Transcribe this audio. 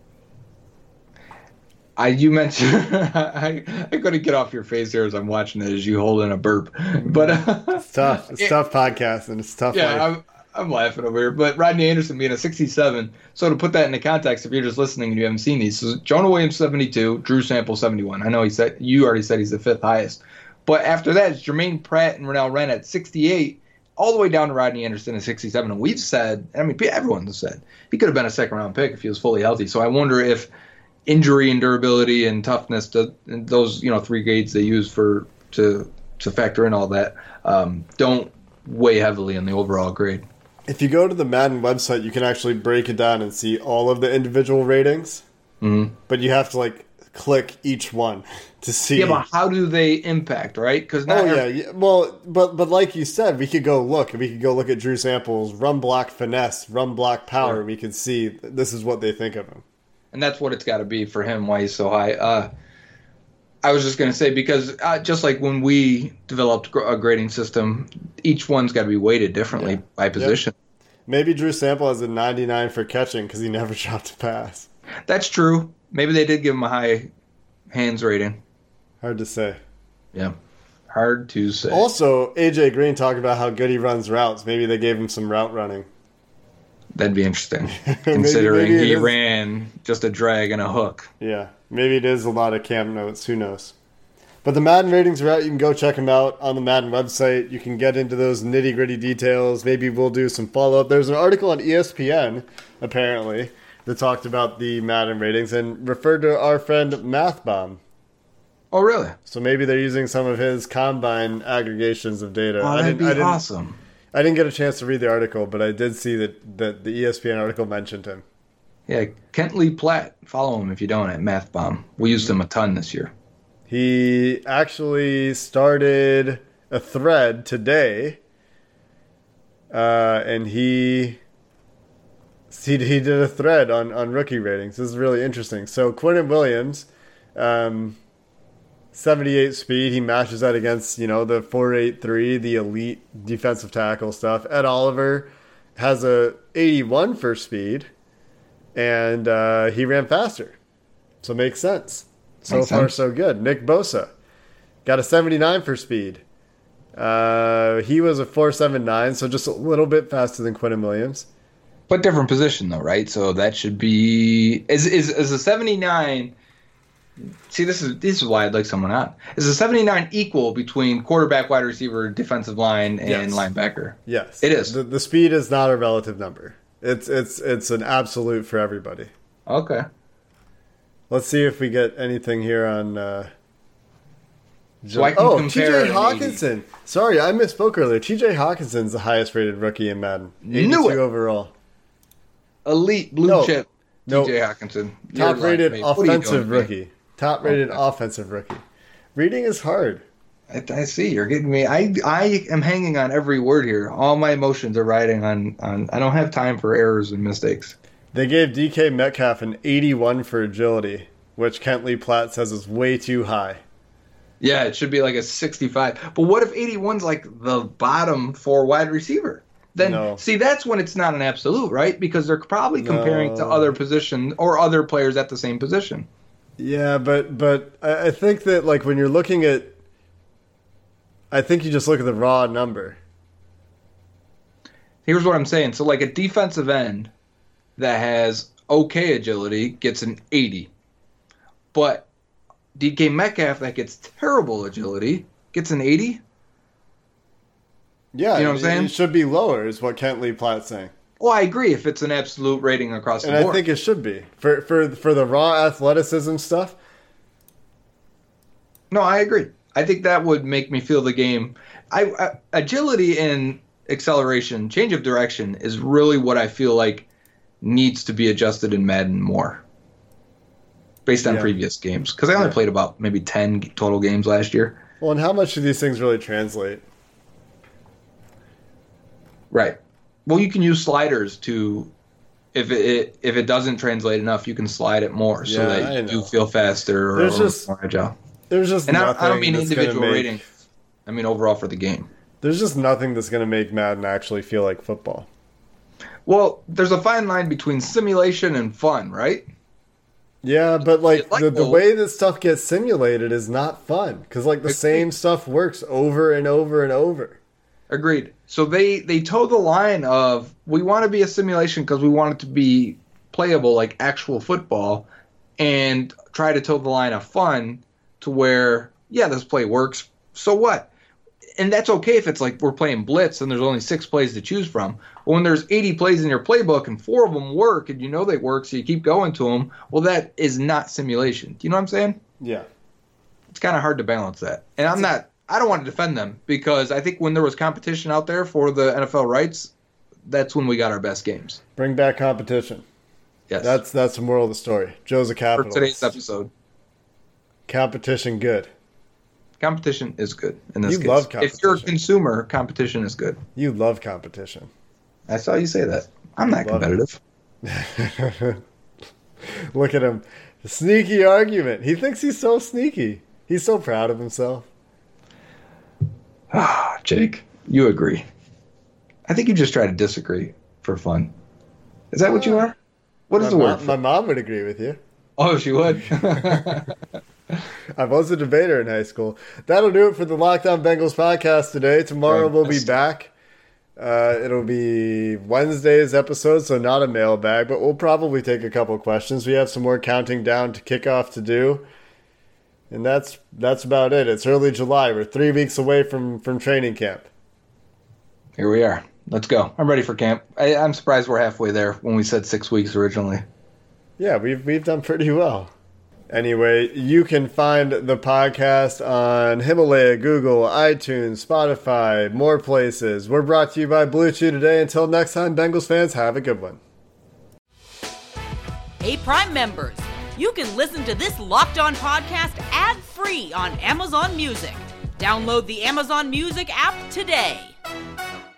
I you mentioned I, I couldn't get off your face here as I'm watching it as you hold in a burp, but uh, It's tough. It's Yeah. tough podcasting. It's tough. yeah. I'm laughing over here. But Rodney Anderson being a 67. So to put that into context, if you're just listening and you haven't seen these, so Jonah Williams 72, Drew Sample 71. I know he said you already said he's the fifth highest, but after that it's Jermaine Pratt and Renell Wren at 68. All the way down to Rodney Anderson at 67, and we've said, I mean, everyone has said he could have been a second round pick if he was fully healthy. So I wonder if injury and durability and toughness to those you know three grades they use for to to factor in all that um, don't weigh heavily in the overall grade. If you go to the Madden website, you can actually break it down and see all of the individual ratings. Mhm. But you have to like click each one to see. Yeah, but how do they impact, right? Because Oh yeah, yeah, well, but but like you said, we could go look. We could go look at Drew Samples, run block finesse, run block power. Sure. We could see this is what they think of him. and that's what it's got to be for him. Why he's so high. Uh, I was just gonna say because uh, just like when we developed a grading system, each one's got to be weighted differently Yeah. by position. Maybe Drew Sample has a 99 for catching because he never dropped a pass. That's true. Maybe they did give him a high hands rating. Hard to say. Yeah, hard to say. Also, AJ Green talked about how good he runs routes. Maybe they gave him some route running. That'd be interesting, considering maybe it he is. ran just a drag and a hook. Yeah, maybe it is a lot of camp notes. Who knows? But the Madden ratings are out. You can go check them out on the Madden website. You can get into those nitty gritty details. Maybe we'll do some follow up. There's an article on ESPN, apparently, that talked about the Madden ratings and referred to our friend Mathbomb. Oh, really? So maybe they're using some of his combine aggregations of data. Oh, I that'd didn't, be I didn't, awesome. I didn't get a chance to read the article, but I did see that, that the ESPN article mentioned him. Yeah, Kent Lee Platt. Follow him if you don't at Math Bomb. We used him a ton this year. He actually started a thread today, uh, and he, he he did a thread on, on rookie ratings. This is really interesting. So Quinnen Williams, um, seventy eight speed. He matches that against you know the four eight three, the elite defensive tackle stuff. Ed Oliver has a eighty one for speed, and uh, he ran faster, so it makes sense. So Makes far, sense. so good. Nick Bosa got a 79 for speed. Uh, he was a 479, so just a little bit faster than Quinnen Williams. But different position though, right? So that should be is is is a seventy nine. See, this is this is why I'd like someone on. Is a seventy nine equal between quarterback, wide receiver, defensive line, and Yes. linebacker? Yes, It is. The, the speed is not a relative number. It's it's it's an absolute for everybody. Okay. Let's see if we get anything here on. Uh, So I can oh, TJ Hockenson. Sorry, I misspoke earlier. TJ Hockenson's the highest rated rookie in Madden. Knew it. overall. Elite blue No. chip. No. TJ Hockenson. Top rated lying to me. What are you offensive doing to me? rookie. Top rated Okay. offensive rookie. Reading is hard. I, I see. You're getting me. I I am hanging on every word here. All my emotions are riding on on. I don't have time for errors and mistakes. They gave DK Metcalf an 81 for agility, which Kent Lee Platt says is way too high. Yeah, it should be like a 65. But what if 81's like the bottom for wide receiver? Then No. see that's when it's not an absolute, right? Because they're probably comparing to other position or other players at the same position. Yeah, but but I, I think that like when you're looking at, I think you just look at the raw number. Here's what I'm saying. So like a defensive end that has okay agility gets an 80. But DK Metcalf that gets terrible agility gets an 80. Yeah, You know what I'm saying? It should be lower, is what Kent Lee Platt's saying, Well, I agree if it's an absolute rating across the and board. I think it should be for for for the raw athleticism stuff. No, I agree. I think that would make me feel the game. I, I agility and acceleration, change of direction is really what I feel like needs to be adjusted in Madden more, based on Yeah. previous games. Because I only Yeah. played about maybe ten total games last year. Well, and how much do these things really translate? Right. Well, you can use sliders to, if it if it doesn't translate enough, you can slide it more so Yeah, that you feel faster or, There's or just- more agile. There's just And I, I don't mean individual make- rating. I mean overall for the game. There's just nothing that's going to make Madden actually feel like football. Well, there's a fine line between simulation and fun, right? Yeah, but like, like the, the way that stuff gets simulated is not fun because like the Agreed. same stuff works over and over and over. Agreed. So they they toe the line of we want to be a simulation because we want it to be playable like actual football, and try to toe the line of fun to where yeah this play works. So what? And that's okay if it's like we're playing blitz and there's only six plays to choose from. But when there's 80 plays in your playbook and four of them work and you know they work, so you keep going to them. Well, that is not simulation. Do you know what I'm saying? Yeah. it's kind of hard to balance that. And I'm not. I don't want to defend them because I think when there was competition out there for the NFL rights, that's when we got our best games. Bring back competition. Yes, That's that's the moral of the story. Joe's a for today's episode. Competition good. Competition is good in this You case. love If you're a consumer, competition is good. You love competition. I saw you say that. I'm not Love competitive. Look at him. Sneaky argument. He thinks he's so sneaky. He's so proud of himself. Ah, Jake, you agree. I think you just try to disagree for fun. Is that what you are? What is Uh, the word? mom, for- my mom would agree with you. oh, she would. I was a debater in high school. That'll do it for the Locked On Bengals podcast today. Tomorrow we'll be back. Uh, it'll be Wednesday's episode, so not a mailbag, but we'll probably take a couple questions. We have some more counting down to kickoff to do, and that's that's about it. It's early July. We're three weeks away from from training camp. Here we are. Let's go. I'm ready for camp. I, I'm surprised we're halfway there when we said six weeks originally. Yeah, we've we've done pretty well. Anyway, you can find the podcast on Himalaya, Google, iTunes, Spotify, more places. We're brought to you by Blue Chew today. Until next time, Bengals fans, have a good one. Hey, Prime members, you can listen to this Locked On podcast ad free on Amazon Music. Download the Amazon Music app today.